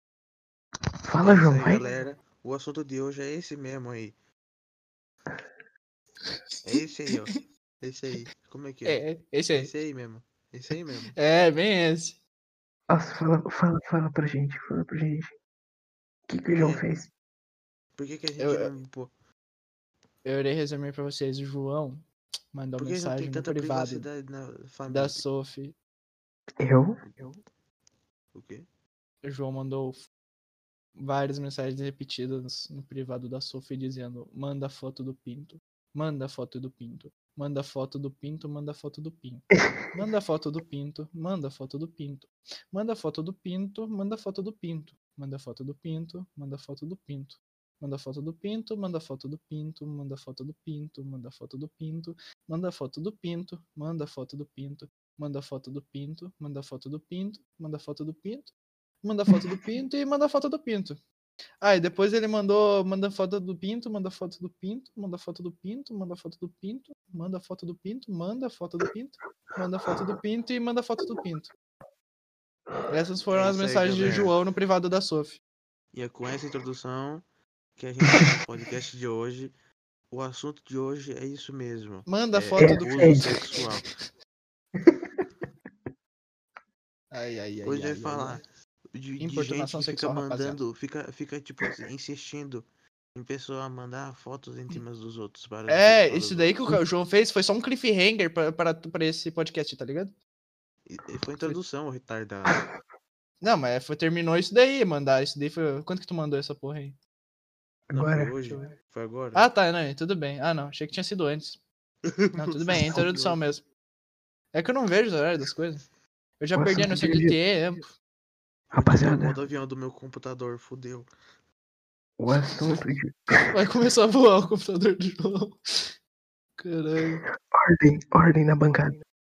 Fala, Isso João, aí, vai. galera. O assunto de hoje é esse mesmo aí. É esse aí, ó. Esse aí. Como é que é? É, é, esse aí. Esse aí mesmo. Esse aí mesmo. É, bem esse. Nossa, fala, fala, fala pra gente, fala pra gente. O que, que o João É. fez? Por que, que a gente Eu- é, eu- não. Pô, Eu irei resumir pra vocês. O João mandou por que não mensagem tem no tanta privado privacidade na família? da Sophie. Eu? O quê? O João mandou f- várias mensagens repetidas no privado da Sophie dizendo: manda foto do pinto, manda foto do pinto, manda foto do pinto, manda foto do pinto, manda foto do pinto, manda foto do pinto, manda foto do pinto, manda foto do pinto, manda foto do pinto, manda foto do pinto. Manda foto do pinto, manda foto do pinto, manda foto do pinto, manda foto do pinto, manda foto do pinto, manda foto do pinto, manda foto do pinto, manda foto do pinto, manda foto do pinto, manda foto do pinto e manda foto do pinto. Aí e depois ele mandou, manda foto do pinto, manda foto do pinto, manda foto do pinto, manda foto do pinto, manda foto do pinto, manda foto do pinto, manda foto do pinto e manda foto do pinto. Essas foram as isso aí, é. mensagens de galera. João no privado da Sophie. E é com essa introdução que a gente tem o podcast de hoje. O assunto de hoje é isso mesmo. Manda é foto do abuso pinto. sexual. Ai, ai, ai. Hoje ai, vai ai, falar ai. de, de gente né? Importunação que fica sexual, rapaziada. mandando, fica, fica tipo assim, insistindo em pessoa a mandar fotos íntimas dos outros para os- É, para isso os daí que outros. o João fez foi só um cliffhanger pra, pra, pra esse podcast, tá ligado? E- e Foi introdução, ô retardado. Não, mas foi, terminou isso daí, mandar isso daí foi. Quanto que tu mandou essa porra aí? Não, Agora. é. Foi hoje? Foi agora? Ah, tá, não, tudo bem. Ah, não, achei que tinha sido antes. Não, tudo bem, é introdução mesmo. É que eu não vejo os horários das coisas. Eu já Nossa, perdi a não noção de entendi. tempo. O Rapaziada, modo avião do meu computador, fudeu. o assunto de Vai começar a voar o computador de João. Caralho. ordem, ordem na bancada.